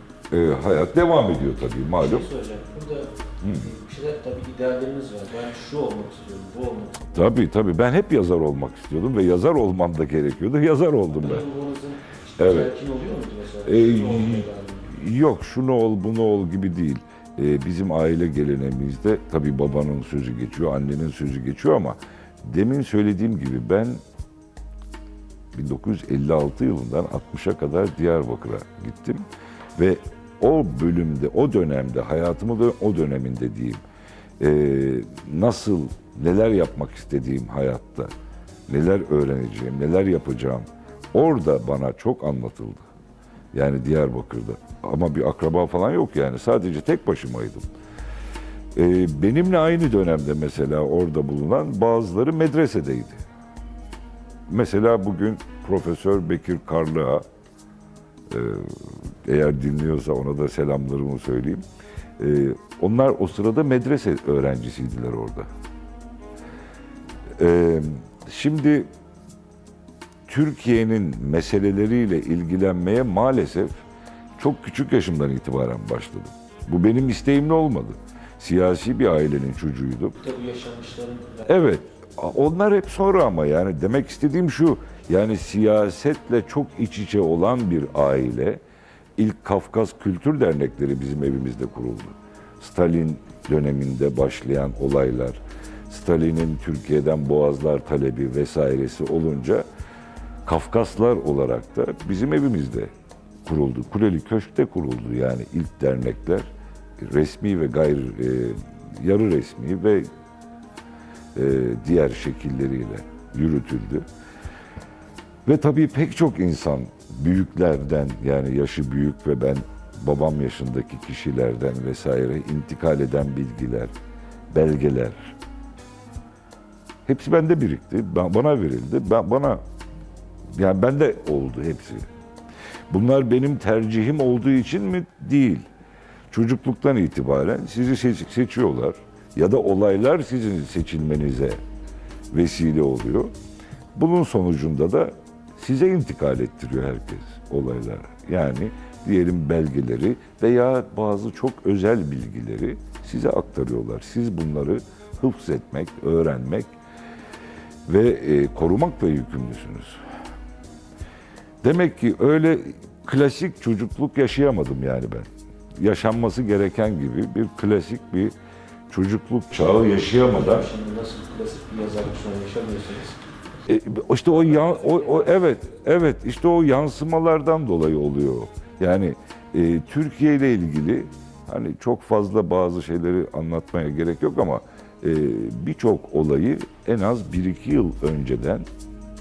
e, hayat devam ediyor tabii Bir malum. şey söyleyeceğim. Burada bir şeyler tabii idealleriniz var. Ben şu olmak istiyorum, bu olmak istiyorum. Tabii tabii. Ben hep yazar olmak istiyordum ve yazar olmam da gerekiyordu. Yazar oldum ben. İşte Evet. oluyor muydu mesela? Ee. Yok şunu ol bunu ol gibi değil. Ee, bizim aile geleneğimizde tabii babanın sözü geçiyor, annenin sözü geçiyor ama demin söylediğim gibi ben 1956 yılından 60'a kadar Diyarbakır'a gittim ve o bölümde, o dönemde, hayatımı da o döneminde diyeyim, ee, nasıl, neler yapmak istediğim hayatta, neler öğreneceğim, neler yapacağım, orada bana çok anlatıldı. Yani Diyarbakır'da. Ama bir akraba falan yok yani. Sadece tek başımaydım. Ee, benimle aynı dönemde mesela orada bulunan bazıları medresedeydi. Mesela bugün Profesör Bekir Karlığa, e, eğer dinliyorsa ona da selamlarımı söyleyeyim. E, onlar o sırada medrese öğrencisiydiler orada. E, şimdi Türkiye'nin meseleleriyle ilgilenmeye maalesef çok küçük yaşımdan itibaren başladım. Bu benim isteğimle olmadı. Siyasi bir ailenin çocuğuydum. Bu Evet. Onlar hep sonra ama yani demek istediğim şu. Yani siyasetle çok iç içe olan bir aile. İlk Kafkas Kültür Dernekleri bizim evimizde kuruldu. Stalin döneminde başlayan olaylar, Stalin'in Türkiye'den boğazlar talebi vesairesi olunca Kafkaslar olarak da bizim evimizde kuruldu. Kuleli Köşk'te kuruldu yani ilk dernekler. Resmi ve gayri e, yarı resmi ve e, diğer şekilleriyle yürütüldü. Ve tabii pek çok insan büyüklerden yani yaşı büyük ve ben babam yaşındaki kişilerden vesaire intikal eden bilgiler, belgeler hepsi bende birikti. Ben, bana verildi. Ben bana yani bende oldu hepsi. Bunlar benim tercihim olduğu için mi? Değil. çocukluktan itibaren sizi seç- seçiyorlar ya da olaylar sizin seçilmenize vesile oluyor. Bunun sonucunda da size intikal ettiriyor herkes olaylar. Yani diyelim belgeleri veya bazı çok özel bilgileri size aktarıyorlar. Siz bunları hıfz etmek, öğrenmek ve e, korumakla yükümlüsünüz. Demek ki öyle klasik çocukluk yaşayamadım yani ben. Yaşanması gereken gibi bir klasik bir çocukluk çağı yaşayamadan Şimdi nasıl klasik bir yazarlık an yaşamıyorsunuz? e, işte o, yan, o, o evet evet işte o yansımalardan dolayı oluyor. Yani e, Türkiye ile ilgili hani çok fazla bazı şeyleri anlatmaya gerek yok ama e, birçok olayı en az 1-2 yıl önceden